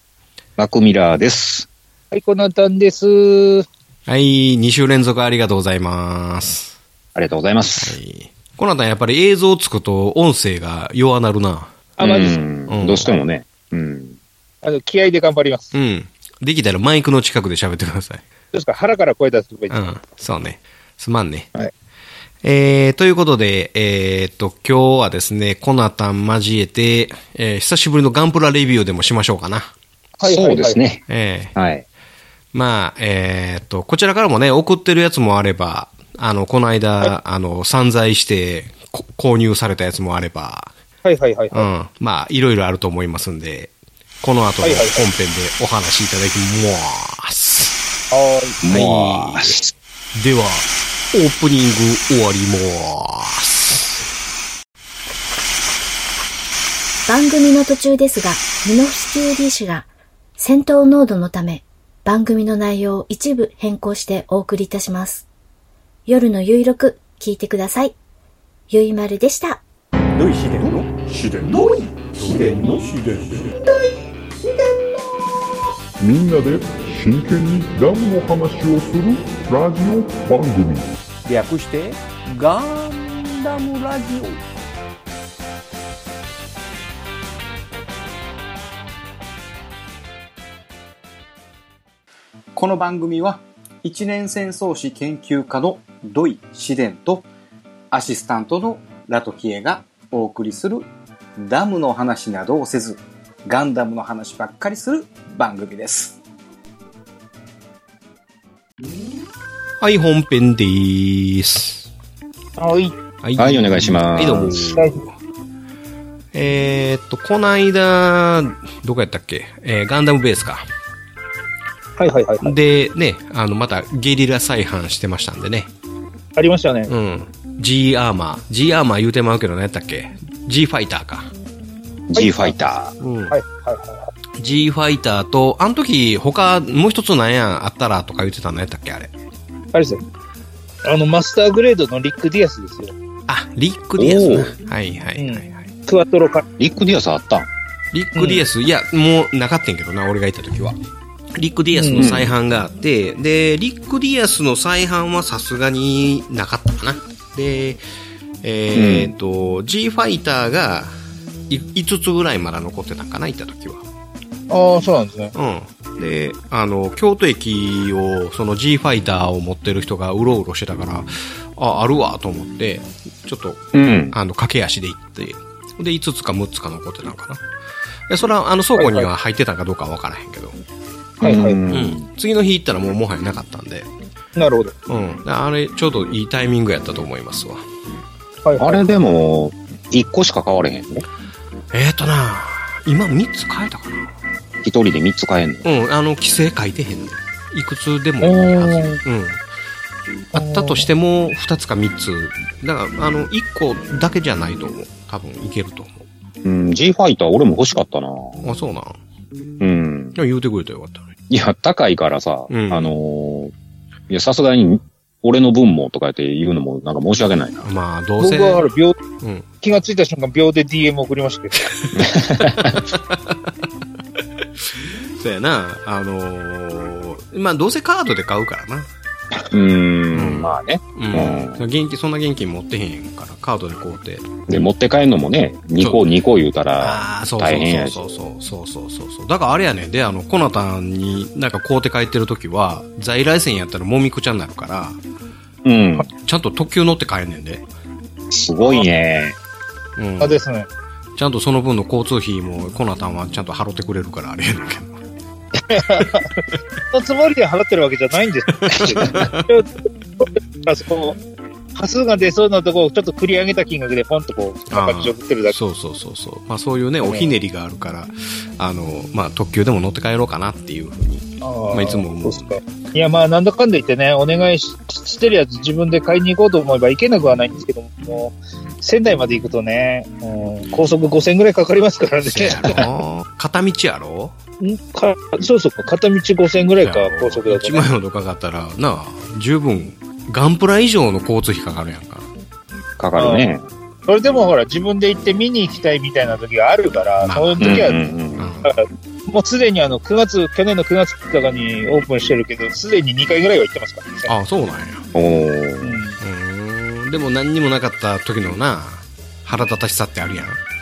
マクミラーです。はい、こなたんです。あはい、2週連続ありがとうございます。りがとうございまはす。い。コナタンやっぱり映像つくと音声が弱なるな。あ、まじ、うんん、どうしてもね。うん。あの、気合で頑張ります。どうん。できたらマイクの近くで喋ってください。うですか腹から声出すとかう言ってん、そうね。すまんね。はいえー、ということで、えーっと、今日はですね、コナタン交えて、えー久しぶりのガンプラレビューでもしましょうかな。はいはいそはういですね。えー、はい。まあ、えーっと、こちらからもね、送ってるやつもあれば、あの、この間、あの、散財して、こ購入されたやつもあれば、はいはいはい。うはいん。まあ、いろいろあると思いますんで、この後の本はい編はいでお話しいただきます。はーい。もう、では、オープニング終わります。番組の途中ですが、ミノフスキュー D 氏が戦闘濃度のため番組の内容を一部変更してお送りいたします。夜のゆいろく聞いてください。ゆいまるでした。みんなで真剣にダムの話をするラジオ番組略してガンダムラジオこの番組は一年戦争史研究家の土井紫伝とアシスタントのラトキエがお送りするダムの話などをせずガンダムの話ばっかりする番組です。はい、本編でーす。はい。はいはい、お願いします。はい、どうも。えーっと、こないだ、どこやったっけえーガンダムベースか。はいはいはいはい。で、ね、あの、またゲリラ再販してましたんでね。ありましたね。うん。G アーマー。G アーマー言うてまうけど何やったっけ ?G ファイターか。 G ファイター。うん。はいはいは G ファイターと、あの時、他、もう一つなんやあったらとか言ってたのやったっけあれ。い。あれですよ。あの、マスターグレードのリック・ディアスですよ。あ、リック・ディアスな。はいはいはいはい。クワトロか。リック・ディアスあったんリック・ディアス、いや、もうなかったんやけどな、俺が行った時は。リック・ディアスの再販があって、で、リック・ディアスの再販はさすがになかったかな。で、えーっと、G ファイターがい5つぐらいまだ残ってたんかな、行った時は。ああ、そうなんですね。うん。で、あの、京都駅を、その G ファイターを持ってる人がうろうろしてたから、あ、あるわと思って、ちょっと、うん。あの、駆け足で行って、で、5つか6つか残ってたのかな。で、それは、あの、倉庫には入ってたかどうかはわからへんけど、はいはうい。んうん。次の日行ったらもうもはやなかったんで、なるほど。うん。あれ、ちょうどいいタイミングやったと思いますわ。はいはい。あれでも、1個しか買われへんのえーとな今3つ変えたかな ?1 人で3つ買えんのうん、あの、規制書いてへんねいくつでもいいはず。うん。あったとしても、2つか3つ。だから、あの、1個だけじゃないと思う。多分、いけると思うん、G ファイター俺も欲しかったな。う。あ、そうなん。うん。いや言うてくれたらよかったのに。いや、高いからさ、うんあのーいや、さすがに、俺の分もとか言って言うのも、なんか申し訳ないな。まあ、どう僕せ、はあうれ、秒、ん。気がついた瞬間、秒で DM 送りましたけそうやな、あのーまあ、どうせカードで買うからな。ううんん、まあね。うん。う現金、そんな現金持ってへんから、カードで買うて。で、持って帰るのもね、2個2個言うたら、ああ、そう大変やしそうそうそうそうそうそうそう。だからあれやね、で、あの、コナタンになんか買うて帰ってる時は、在来線やったらもみくちゃになるから、うん、ちゃんと特急乗って帰んねんで。すごいね。うんど。あ、ですね。ちゃんとその分の交通費も、コナタンはちゃんと払ってくれるからあれやねんけど。そのつもりで払ってるわけじゃないんですけど あそこ、波数が出そうなとこをちょっと繰り上げた金額でポンとこう、あー形を振ってるだけ。そうそうそうそう。まあそういうね、おひねりがあるから、あの、まあ特急でも乗って帰ろうかなっていうふうに。ままあいつも思ういや、まあ、なんだかんだ言ってね、お願いししてるやつ自分で買いに行こうと思えば行けなくはないんですけども、もう仙台まで行くとね、うん、高速5000ぐらいかかりますからね。せやろ片道やろんかそうそうか、片道5000ぐらいかやろ、高速だと一ね、万円ほどかかったら、なあ、十分、ガンプラ以上の交通費かかるやんか。かかるね。それでもほら、自分で行って見に行きたいみたいな時があるから、まあその時うんは、うんうんもうすでにあの、9月、去年の9月とかにオープンしてるけど、すでに2回ぐらいは行ってますからね。ああそうなんやおーうんうーんでも何にもなかった時のな腹立たしさってあるやん